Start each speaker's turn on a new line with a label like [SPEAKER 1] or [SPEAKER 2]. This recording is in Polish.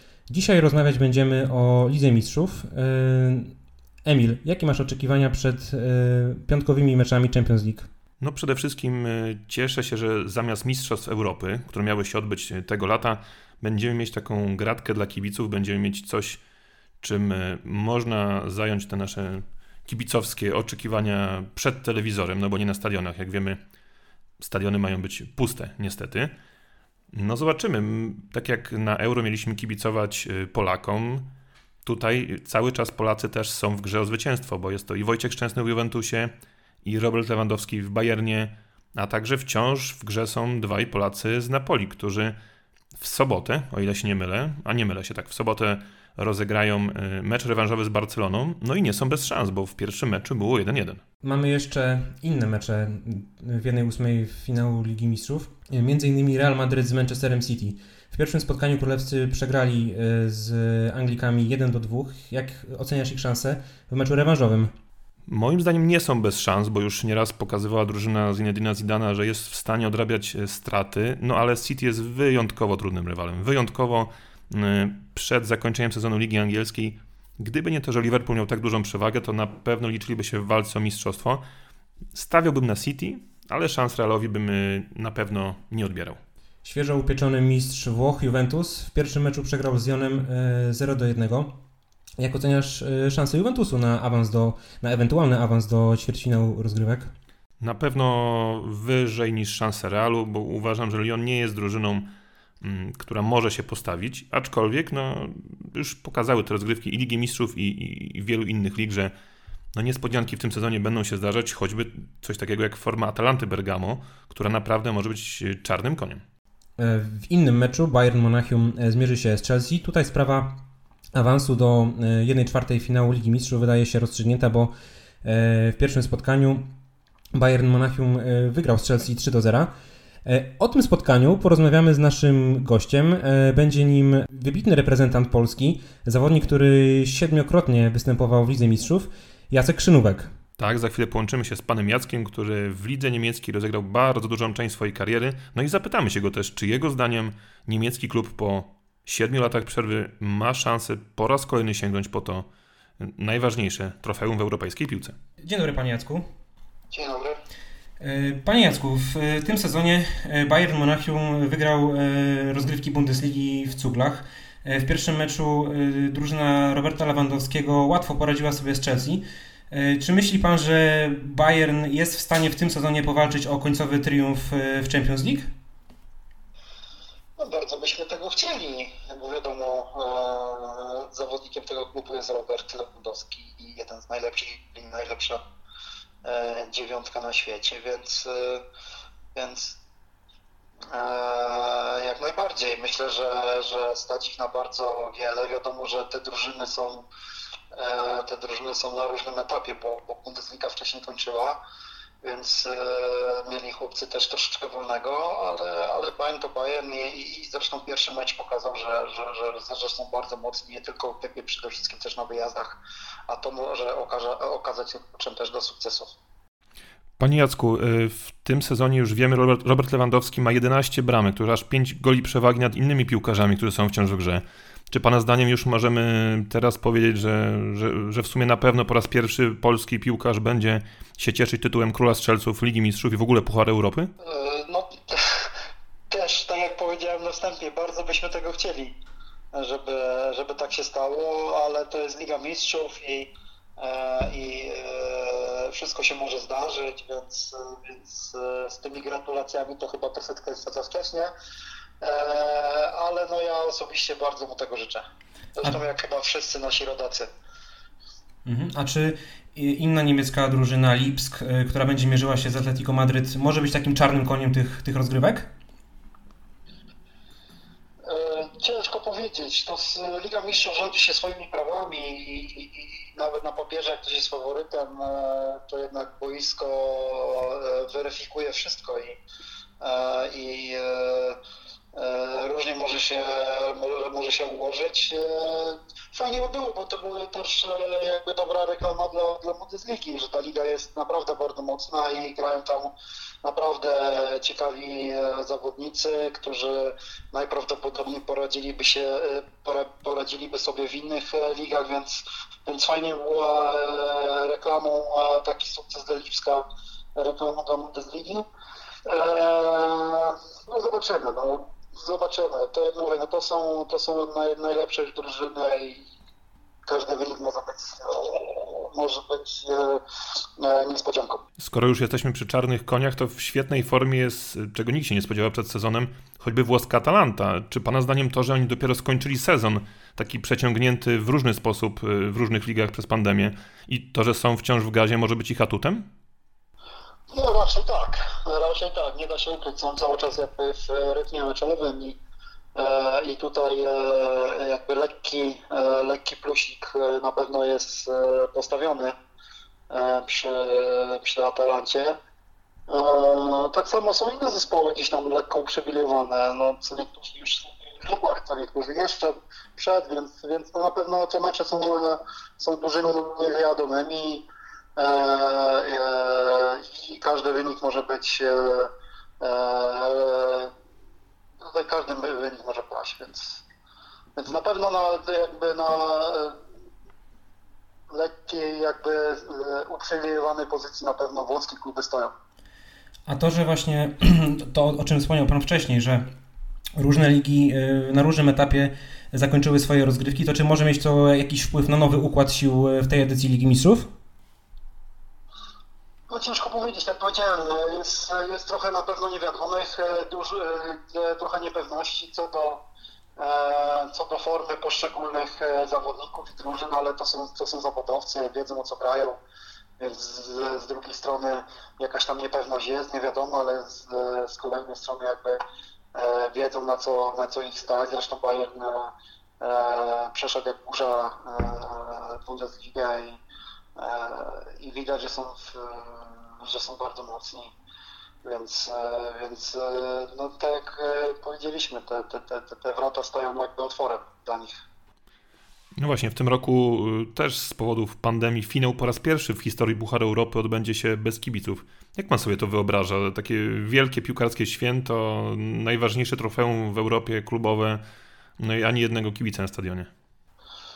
[SPEAKER 1] Dzisiaj rozmawiać będziemy o Lidze Mistrzów. Yy, Emil, jakie masz oczekiwania przed yy, piątkowymi meczami Champions League?
[SPEAKER 2] No przede wszystkim y, cieszę się, że zamiast Mistrzostw Europy, które miały się odbyć tego lata, będziemy mieć taką gratkę dla kibiców, będziemy mieć coś, czym można zająć te nasze kibicowskie oczekiwania przed telewizorem, no bo nie na stadionach. Jak wiemy, stadiony mają być puste, niestety. No zobaczymy. Tak jak na Euro mieliśmy kibicować Polakom, tutaj cały czas Polacy też są w grze o zwycięstwo, bo jest to i Wojciech Szczęsny w Juventusie, i Robert Lewandowski w Bayernie, a także wciąż w grze są dwaj Polacy z Napoli, którzy w sobotę, o ile się nie mylę, a nie mylę się tak, w sobotę rozegrają y, mecz rewanżowy z Barceloną, no i nie są bez szans, bo w pierwszym meczu było 1-1.
[SPEAKER 1] Mamy jeszcze inne mecze w jednej ósmej finału Ligi Mistrzów, między innymi Real Madrid z Manchesterem City. W pierwszym spotkaniu królewscy przegrali y, z Anglikami 1 2. Jak oceniasz ich szanse w meczu rewanżowym?
[SPEAKER 2] Moim zdaniem nie są bez szans, bo już nieraz pokazywała drużyna Zinedina Zidana, że jest w stanie odrabiać e, straty, no ale City jest wyjątkowo trudnym rywalem. Wyjątkowo przed zakończeniem sezonu Ligi Angielskiej, gdyby nie to, że Liverpool miał tak dużą przewagę, to na pewno liczyliby się w walce o mistrzostwo. Stawiałbym na City, ale szans Realowi bym e, na pewno nie odbierał.
[SPEAKER 1] Świeżo upieczony mistrz Włoch Juventus w pierwszym meczu przegrał z Jonem 0 e, do 1. Jak oceniasz y, szanse Juventusu na awans do, na ewentualny awans do ćwierćfinału rozgrywek?
[SPEAKER 2] Na pewno wyżej niż szanse Realu, bo uważam, że Lyon nie jest drużyną, która może się postawić, aczkolwiek no, już pokazały te rozgrywki i Ligi Mistrzów i, i, i wielu innych lig, że no niespodzianki w tym sezonie będą się zdarzać, choćby coś takiego jak forma Atalanty Bergamo, która naprawdę może być czarnym koniem.
[SPEAKER 1] E, w innym meczu Bayern Monachium e, zmierzy się z Chelsea. Tutaj sprawa awansu do 1-4 e, finału Ligi Mistrzów wydaje się rozstrzygnięta, bo e, w pierwszym spotkaniu Bayern Monachium e, wygrał z Chelsea 3 0. O tym spotkaniu porozmawiamy z naszym gościem. Będzie nim wybitny reprezentant Polski, zawodnik, który siedmiokrotnie występował w Lidze Mistrzów, Jacek Krzynówek.
[SPEAKER 2] Tak, za chwilę połączymy się z panem Jackiem, który w lidze niemieckiej rozegrał bardzo dużą część swojej kariery. No i zapytamy się go też, czy jego zdaniem niemiecki klub po siedmiu latach przerwy ma szansę po raz kolejny sięgnąć po to najważniejsze trofeum w europejskiej piłce.
[SPEAKER 1] Dzień dobry panie Jacku.
[SPEAKER 3] Dzień dobry.
[SPEAKER 1] E, panie Jacku, w tym sezonie e, Bayern Monachium wygrał e, rozgrywki Bundesligi w Cuglach. W pierwszym meczu drużyna Roberta Lewandowskiego łatwo poradziła sobie z Chelsea. Czy myśli pan, że Bayern jest w stanie w tym sezonie powalczyć o końcowy triumf w Champions League?
[SPEAKER 3] No bardzo byśmy tego chcieli, bo wiadomo, e, zawodnikiem tego klubu jest Robert Lewandowski i jeden z najlepszych, najlepsza e, dziewiątka na świecie, więc, e, więc e, jak najbardziej. Myślę, że, że stać ich na bardzo wiele. Wiadomo, że te drużyny są e, te drużyny są na różnym etapie, bo, bo Bundesliga wcześniej kończyła więc e, mieli chłopcy też troszeczkę wolnego, ale, ale Bayern to Bayern i, i zresztą pierwszy mecz pokazał, że, że, że, że są bardzo mocni, nie tylko w Pepie, przede wszystkim też na wyjazdach, a to może okaże, okazać się kluczem też do sukcesów.
[SPEAKER 2] Panie Jacku, e, w tym sezonie już wiemy, Robert, Robert Lewandowski ma 11 bramek, to aż 5 goli przewagi nad innymi piłkarzami, którzy są wciąż w grze. Czy Pana zdaniem już możemy teraz powiedzieć, że, że, że w sumie na pewno po raz pierwszy polski piłkarz będzie się cieszyć tytułem Króla Strzelców Ligi Mistrzów i w ogóle Puchar Europy?
[SPEAKER 3] E, no też, tak jak powiedziałem na wstępie, bardzo byśmy tego chcieli, żeby, żeby tak się stało, ale to jest Liga Mistrzów i, e, i e, wszystko się może zdarzyć, więc, więc z tymi gratulacjami to chyba troszeczkę jest za wcześnie. E, ale no ja osobiście bardzo mu tego życzę. Zresztą A... jak chyba wszyscy nasi rodacy.
[SPEAKER 1] Mhm. A czy inna niemiecka drużyna Lipsk, e, która będzie mierzyła się z Atletico Madryt, może być takim czarnym koniem tych, tych rozgrywek?
[SPEAKER 3] E, ciężko powiedzieć. To Liga Mistrzów rządzi się swoimi prawami i, i, i, nawet na papierze, jak ktoś jest faworytem, to jednak boisko weryfikuje wszystko i, i różnie może się, może, się ułożyć. Fajnie by było, bo to była też jakby dobra reklama dla, dla Bundesligi, że ta liga jest naprawdę bardzo mocna i grają tam naprawdę ciekawi zawodnicy, którzy najprawdopodobniej poradziliby się, poradziliby sobie w innych ligach, więc, więc fajnie była reklamą taki sukces dla Lipska, reklamą dla Bundesligi. No zobaczymy, no zobaczymy. To jak mówię, no to są, to są naj, najlepsze drużyny i każdy wynik może być, może być e, niespodzianką.
[SPEAKER 2] Skoro już jesteśmy przy czarnych koniach, to w świetnej formie jest, czego nikt się nie spodziewał przed sezonem, choćby włoska Atalanta. Czy Pana zdaniem to, że oni dopiero skończyli sezon, taki przeciągnięty w różny sposób w różnych ligach przez pandemię i to, że są wciąż w gazie, może być ich atutem?
[SPEAKER 3] No raczej tak, raczej tak, nie da się ukryć, są cały czas jakby w rytmie meczowym i, e, i tutaj e, jakby lekki, e, lekki plusik na pewno jest postawiony przy, przy Atalancie. Tak samo są inne zespoły gdzieś tam lekko uprzywilejowane, no co niektórzy już są w co niektórzy jeszcze przed, więc, więc na pewno te mecze są, są dużymi niewiadomymi. E, e, i każdy wynik może być e, tutaj każdy wynik może paść, więc, więc na pewno na, jakby na lekkiej jakby uprzywilejowanej pozycji na pewno włoskie kluby stoją.
[SPEAKER 1] A to, że właśnie to, o czym wspomniał Pan wcześniej, że różne ligi na różnym etapie zakończyły swoje rozgrywki, to czy może mieć to jakiś wpływ na nowy układ sił w tej edycji Ligi Mistrzów?
[SPEAKER 3] Ciężko powiedzieć, jak powiedziałem, jest, jest trochę na pewno niewiadomych, e, duży, e, trochę niepewności co do, e, co do formy poszczególnych zawodników i drużyn, ale to są, to są zawodowcy, wiedzą o co grają, więc z, z drugiej strony jakaś tam niepewność jest, nie wiadomo, ale z, z kolejnej strony jakby wiedzą na co, na co ich stać, zresztą Bayern przeszedł jak burza Bundesliga i i widać, że są, w, że są bardzo mocni. Więc, więc no, tak jak powiedzieliśmy, te, te, te, te wrota stoją jakby otworem dla nich.
[SPEAKER 2] No właśnie, w tym roku też z powodów pandemii finał po raz pierwszy w historii Pucharu Europy odbędzie się bez kibiców. Jak pan sobie to wyobraża? Takie wielkie piłkarskie święto, najważniejsze trofeum w Europie klubowe, no i ani jednego kibica na stadionie.